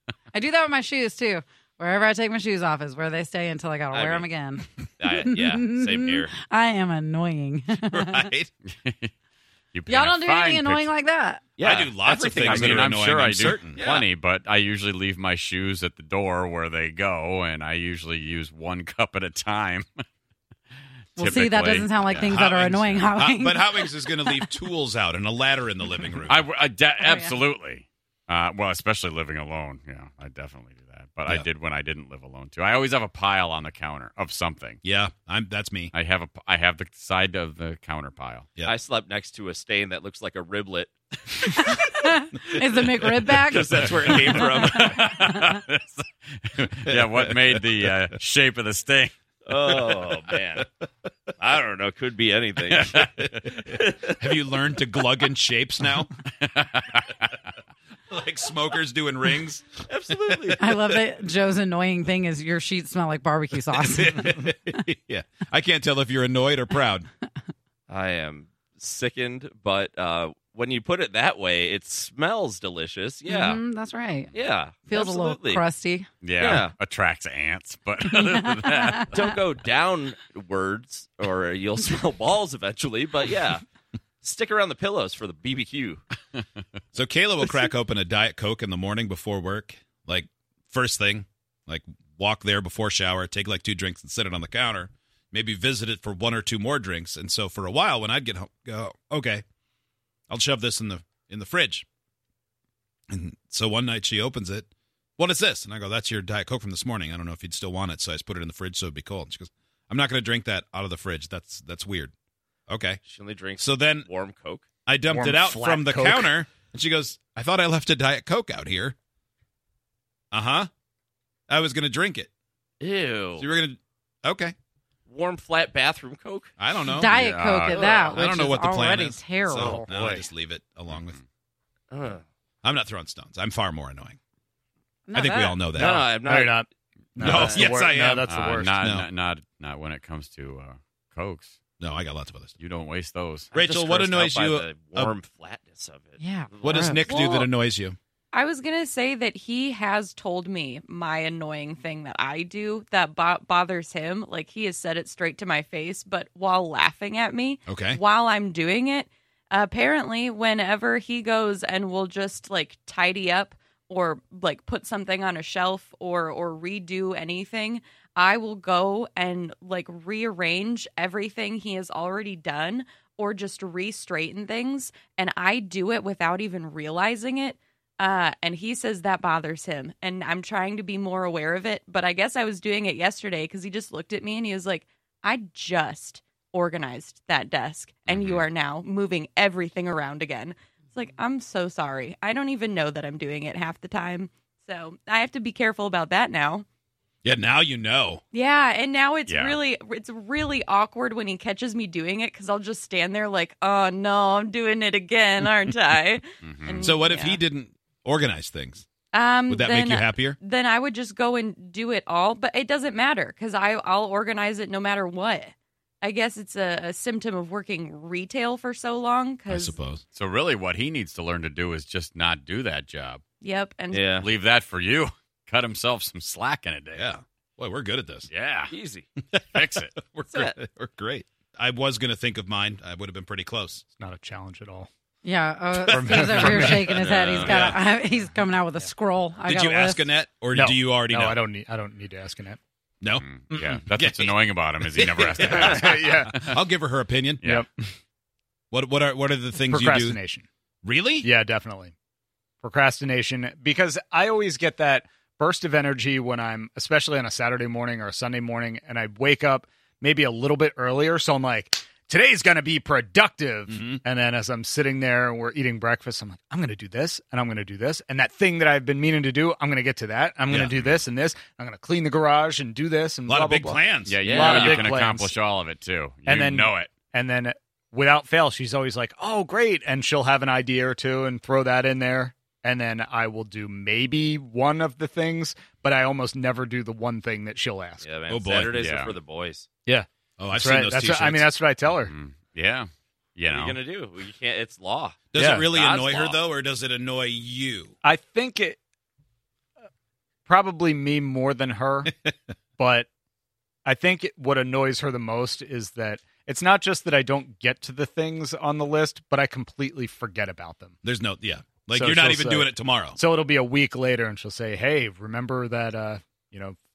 I do that with my shoes too. Wherever I take my shoes off is where they stay until I got to I wear them mean- again. I- yeah. Same here. I am annoying. Right? You paint Y'all a don't do fine anything annoying picture. like that. Yeah, I do lots of everything. things I mean, that are I'm annoying, sure I'm I do certain. Yeah. plenty, but I usually leave my shoes at the door where they go, and I usually use one cup at a time. Well, see, that Typically. doesn't sound like Yeah. things that are Hot wings. annoying. Hot Hot- wings. but Hot Wings is going to leave tools out and a ladder in the living room. I, w- I de- Oh, yeah. absolutely. Uh, well, especially living alone. Yeah, I definitely do that. But Yeah. I did when I didn't live alone too. I always have a pile on the counter of something. yeah, I'm. That's me. I have a p- I have the side of the counter pile. Yeah. I slept next to a stain that looks like a riblet. is the McRib back? Because that's where it came from. yeah, what made the uh, shape of the sting? oh, man. I don't know. Could be anything. Have you learned to glug in shapes now? like smokers do in rings. Absolutely. I love that Joe's annoying thing is your sheets smell like barbecue sauce. yeah, I can't tell if you're annoyed or proud. I am sickened, but uh, when you put it that way, it smells delicious. Yeah. Mhm, that's right. Yeah. Feels a little absolutely. crusty. Yeah, Yeah. attracts ants, but other than that, Don't go downwards or you'll smell balls eventually, but yeah. Stick around the pillows for the BBQ. So Kayla will crack open a diet coke in the morning before work, like first thing, like walk there before shower, take like two drinks and sit it on the counter. Maybe visit it for one or two more drinks. And so for a while, when I'd get home, go okay, I'll shove this in the in the fridge. And so one night she opens it. What is this? And I go, that's your diet coke from this morning. I don't know if you'd still want it, so I just put it in the fridge so it'd be cold. And she goes, I'm not going to drink that out of the fridge. That's that's weird. Okay. She only drinks So then warm Coke. I dumped Warm, it out flat from the Coke. counter. And she goes, I thought I left a Diet Coke out here. Uh huh. I was going to drink it. Ew. So you were going to. Okay. warm flat bathroom Coke. I don't know. Diet yeah. Coke at that. Which I don't know is what the plan already is. So, Terrible. no, I just leave it along Mm-hmm. Mm-hmm. with. Ugh. I'm not throwing stones. I'm far more annoying. No, I think we that- all know that. No, I'm No, not. you're not. No, that's the yes, wor- I no, am. that's the uh, worst. Not, No. not not not when it comes to uh, cokes. No, I got lots of other stuff. You don't waste those. I'm just Rachel, what grossed annoys out by you, the warm flatness of it. Yeah. What does Nick do Well- that annoys you? I was going to say that he has told me my annoying thing that I do that bo- bothers him. Like he has said it straight to my face, but while laughing at me, Okay. while I'm doing it, apparently, whenever he goes and will just like tidy up or like put something on a shelf or or redo anything, I will go and like rearrange everything he has already done or just re-straighten things and I do it without even realizing it. Uh, and he says that bothers him. And I'm trying to be more aware of it. But I guess I was doing it yesterday because he just looked at me and he was like, I just organized that desk and you are now moving everything around again. It's like, I'm so sorry. I don't even know that I'm doing it half the time. So I have to be careful about that now. Yeah, now you know. Yeah, and now it's Yeah. really it's really awkward when he catches me doing it because I'll just stand there like, oh no, I'm doing it again, aren't I? Mm-hmm. Mhm. And, So what if Mm. yeah. he didn't organize things? Um, Would that then, make you happier? Then I would just go and do it all, but it doesn't matter because I'll organize it no matter what. I guess it's a, a symptom of working retail for so long. I Because suppose. So really, what he needs to learn to do is just not do that job. yep, and Yeah. Leave that for you. Cut himself some slack in a day. Yeah. Boy, we're good at this. Yeah. Easy. Fix it. We're That's great. We're great. I was going to think of mine. I would have been pretty close. It's not a challenge at all. Yeah, uh, Steve's over here shaking his head. He's got. I, he's coming out with a scroll. I Did got you a ask list. Annette or No. do you already no, know? I don't need. I don't need to ask Annette. No. Mm, Yeah. Mm-mm. That's what's Yeah. annoying about him is he never has to ask. yeah. I'll give her her opinion. Yeah. Yep. What what are what are the things you do? Procrastination. Really? Yeah, definitely. Procrastination because I always get that burst of energy when I'm especially on a Saturday morning or a Sunday morning and I wake up maybe a little bit earlier so I'm like today's going to be productive. Mhm. And then as I'm sitting there and we're eating breakfast I'm like I'm going to do this and I'm going to do this and that thing that I've been meaning to do I'm going to get to that. I'm going to Yeah. do this and this. I'm going to clean the garage and do this and A lot blah, of big blah, blah. plans. Yeah, you Lot know of you big can plans. accomplish all of it too. You And then- know it. And then without fail, she's always like, "Oh, great!" And she'll have an idea or two and throw that in there, and then I will do maybe one of the things, but I almost never do the one thing that she'll ask. Yeah, man. Oh, boy. Saturdays Yeah. are for the boys. Oh, I've That's seen right. those That's t-shirts. what, I mean, that's what I tell her. Mhm. Yeah. You What know. are you gonna do? You can't. It's law. does yeah. it really God's annoy her law. though, or does it annoy you? I think it uh, probably me more than her, but I think it- what annoys her the most is that it's not just that I don't get to the things on the list, but I completely forget about them. There's no yeah. Like So you're not she'll even say- doing it tomorrow. So it'll be a week later, and she'll say, "Hey, remember that? Uh, you know,